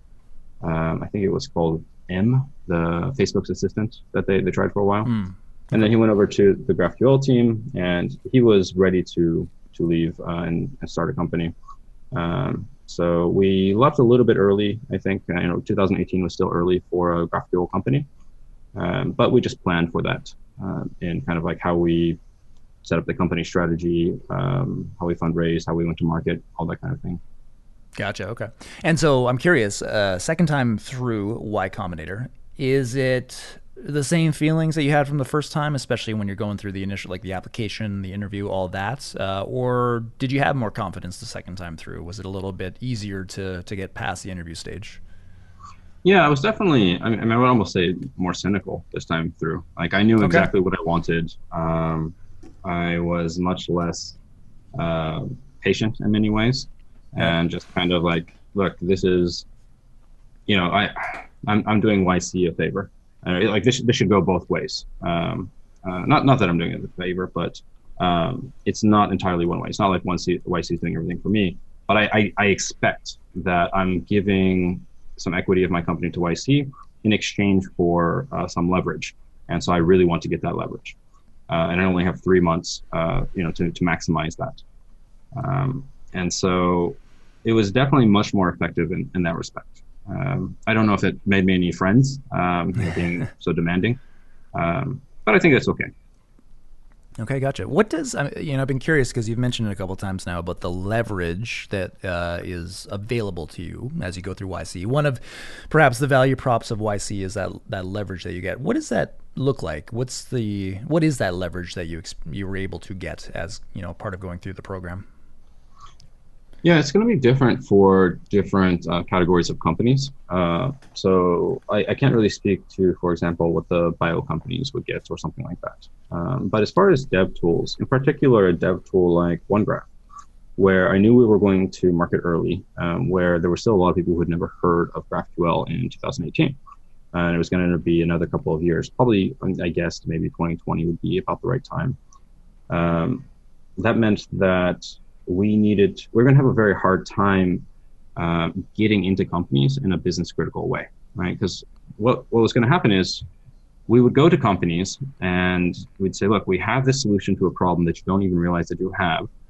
um, I think it was called M, the Facebook's assistant that they, they tried for a while. Mm. And then he went over to the GraphQL team, and he was ready to to leave uh, and, and, start a company. Um, so we left a little bit early. I think uh, you know 2018 was still early for a GraphQL company, um, but we just planned for that uh, in kind of like how we set up the company strategy, um, how we fundraise, how we went to market, all that kind of thing. Gotcha. Okay. And so I'm curious. Uh, second time through Y Combinator, is it the same feelings that you had from the first time, especially when you're going through the initial, like the application, the interview, all that, uh, or did you have more confidence the second time through? Was it a little bit easier to to get past the interview stage? Yeah, I was definitely. I mean, I would almost say more cynical this time through. Like I knew okay. exactly what I wanted. Um, I was much less uh, patient in many ways, yeah. and just kind of like, look, this is, you know, I, I'm I'm doing YC a favor uh, like this, this should go both ways. Um, uh, not not that I'm doing it a favor, but um, it's not entirely one way. It's not like one C, YC is doing everything for me, but I, I, I, expect that I'm giving some equity of my company to YC in exchange for uh, some leverage, and so I really want to get that leverage. Uh, and I only have three months, uh, you know, to to maximize that. Um, and so it was definitely much more effective in, in that respect. Um, I don't know if it made me any friends, um, being so demanding, um, but I think that's okay. Okay, gotcha. What does you know? I've been curious because you've mentioned it a couple times now about the leverage that uh, is available to you as you go through YC. One of perhaps the value props of YC is that that leverage that you get. What does that look like? What's the what is that leverage that you you were able to get as you know part of going through the program? Yeah, it's going to be different for different uh, categories of companies. Uh, so I, I, can't really speak to, for example, what the bio companies would get or something like that. Um, but as far as dev tools, in particular, a dev tool like OneGraph, where I knew we were going to market early, um, where there were still a lot of people who had never heard of GraphQL in 2018. And it was going to be another couple of years, probably, I guess, maybe 2020 would be about the right time. Um, that meant that we needed, we are going to have a very hard time uh, getting into companies in a business critical way, right? Because what, what was going to happen is we would go to companies and we'd say, look, we have this solution to a problem that you don't even realize that you have.